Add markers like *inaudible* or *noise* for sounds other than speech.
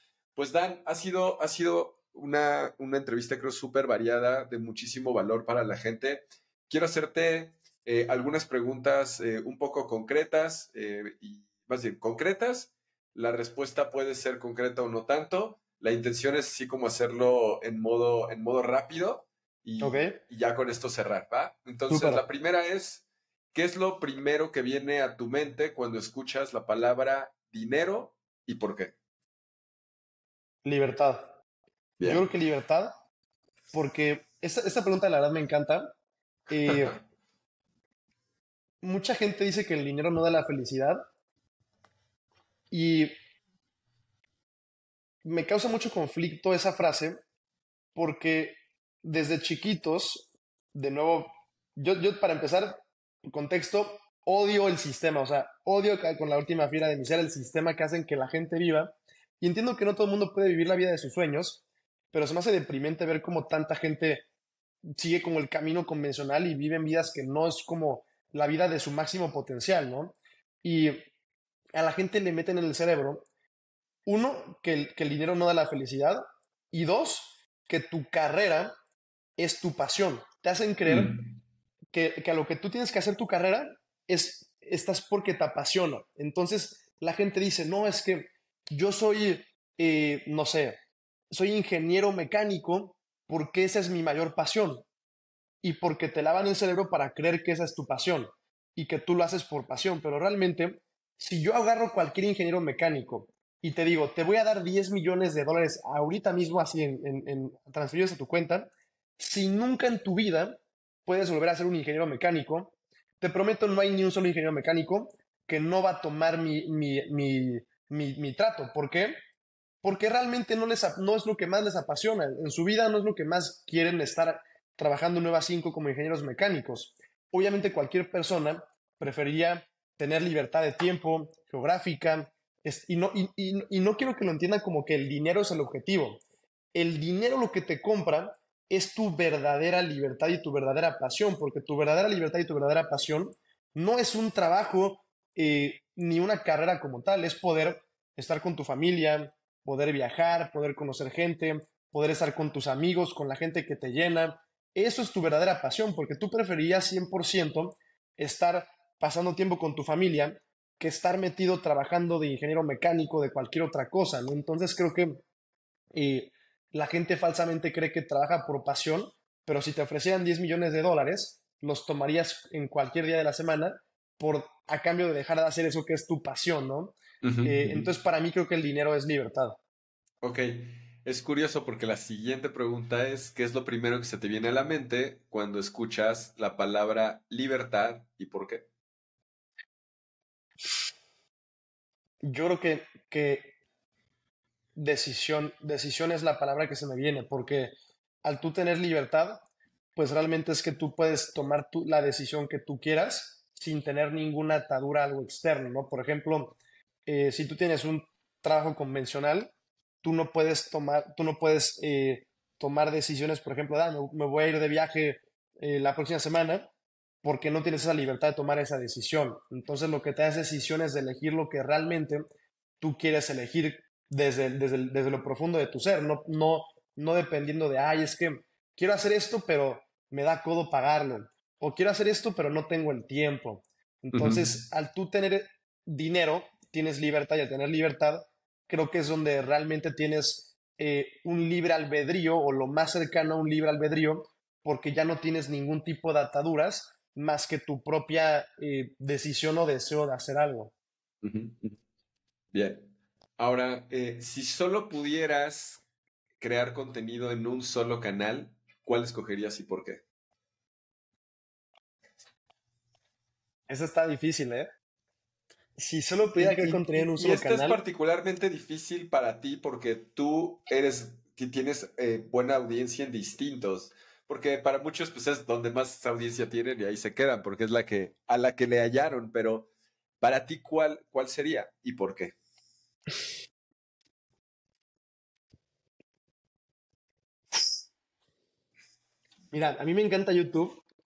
Pues Dan, ha sido, ha sido una, una entrevista creo súper variada, de muchísimo valor para la gente. Quiero hacerte eh, algunas preguntas eh, un poco concretas eh, y más bien concretas. La respuesta puede ser concreta o no tanto. La intención es así como hacerlo en modo, en modo rápido y, ya con esto cerrar, ¿va? Entonces, la primera es, ¿qué es lo primero que viene a tu mente cuando escuchas la palabra dinero y por qué? Libertad. Yo creo que libertad, porque esta, pregunta la verdad me encanta. Eh, *laughs* mucha gente dice que el dinero no da la felicidad y me causa mucho conflicto esa frase porque desde chiquitos, de nuevo, yo, yo para empezar, contexto, odio el sistema, o sea, odio con la última fiera de ser el sistema que hacen que la gente viva. Y entiendo que no todo el mundo puede vivir la vida de sus sueños, pero se me hace deprimente ver cómo tanta gente sigue como el camino convencional y viven vidas que no es como la vida de su máximo potencial, ¿no? Y a la gente le meten en el cerebro, uno, que el, que el dinero no da la felicidad, y dos, que tu carrera es tu pasión. Te hacen creer mm. que, que, a lo que tú tienes que hacer tu carrera es, estás porque te apasiona. Entonces la gente dice, no, es que yo soy, eh, no sé, soy ingeniero mecánico porque esa es mi mayor pasión y porque te lavan el cerebro para creer que esa es tu pasión y que tú lo haces por pasión, pero realmente si yo agarro cualquier ingeniero mecánico y te digo, te voy a dar 10 millones de dólares ahorita mismo así en, en transferidos a tu cuenta, si nunca en tu vida puedes volver a ser un ingeniero mecánico, te prometo, no hay ni un solo ingeniero mecánico que no va a tomar mi, mi, mi, mi, trato. ¿Por qué? Porque realmente no, les, no es lo que más les apasiona. En su vida no es lo que más quieren estar trabajando 9 a 5 como ingenieros mecánicos. Obviamente cualquier persona preferiría tener libertad de tiempo, geográfica, y no, y, y no quiero que lo entiendan como que el dinero es el objetivo. El dinero lo que te compra es tu verdadera libertad y tu verdadera pasión, porque tu verdadera libertad y tu verdadera pasión no es un trabajo eh, ni una carrera como tal, es poder estar con tu familia, poder viajar, poder conocer gente, poder estar con tus amigos, con la gente que te llena. Eso es tu verdadera pasión, porque tú preferías 100% estar pasando tiempo con tu familia que estar metido trabajando de ingeniero mecánico, de cualquier otra cosa. Entonces creo que eh, la gente falsamente cree que trabaja por pasión, pero si te ofrecieran 10 millones de dólares, los tomarías en cualquier día de la semana por a cambio de dejar de hacer eso que es tu pasión, ¿no? Eh, entonces, para mí creo que el dinero es libertad. Ok, es curioso porque la siguiente pregunta es, ¿qué es lo primero que se te viene a la mente cuando escuchas la palabra libertad y por qué? Yo creo que, que decisión, decisión es la palabra que se me viene, porque al tú tener libertad, pues realmente es que tú puedes tomar la decisión que tú quieras sin tener ninguna atadura algo externo, ¿no? Por ejemplo, eh, si tú tienes un trabajo convencional, tú no puedes tomar, tú no puedes eh, tomar decisiones, por ejemplo, ah, me, voy a ir de viaje eh, la próxima semana, porque no tienes esa libertad de tomar esa decisión. Entonces lo que te hace decisión es de elegir lo que realmente tú quieres elegir desde, desde, lo profundo de tu ser, no, no, no dependiendo de, ay, es que quiero hacer esto, pero me da codo pagarlo, o quiero hacer esto, pero no tengo el tiempo. Entonces, al tú tener dinero, tienes libertad y al tener libertad, creo que es donde realmente tienes eh, un libre albedrío o lo más cercano a un libre albedrío, porque ya no tienes ningún tipo de ataduras más que tu propia eh, decisión o deseo de hacer algo. Bien. Ahora, eh, si solo pudieras crear contenido en un solo canal, ¿cuál escogerías y por qué? Eso está difícil, ¿eh? Si solo pudiera crear contenido en un solo canal. Y esto es particularmente difícil para ti porque tú eres, tienes eh, buena audiencia en distintos. Porque para muchos, pues es donde más audiencia tienen y ahí se quedan, porque es la que, a la que le hallaron. Pero Para ti, ¿cuál, cuál sería y por qué? Mira, a mí me encanta YouTube.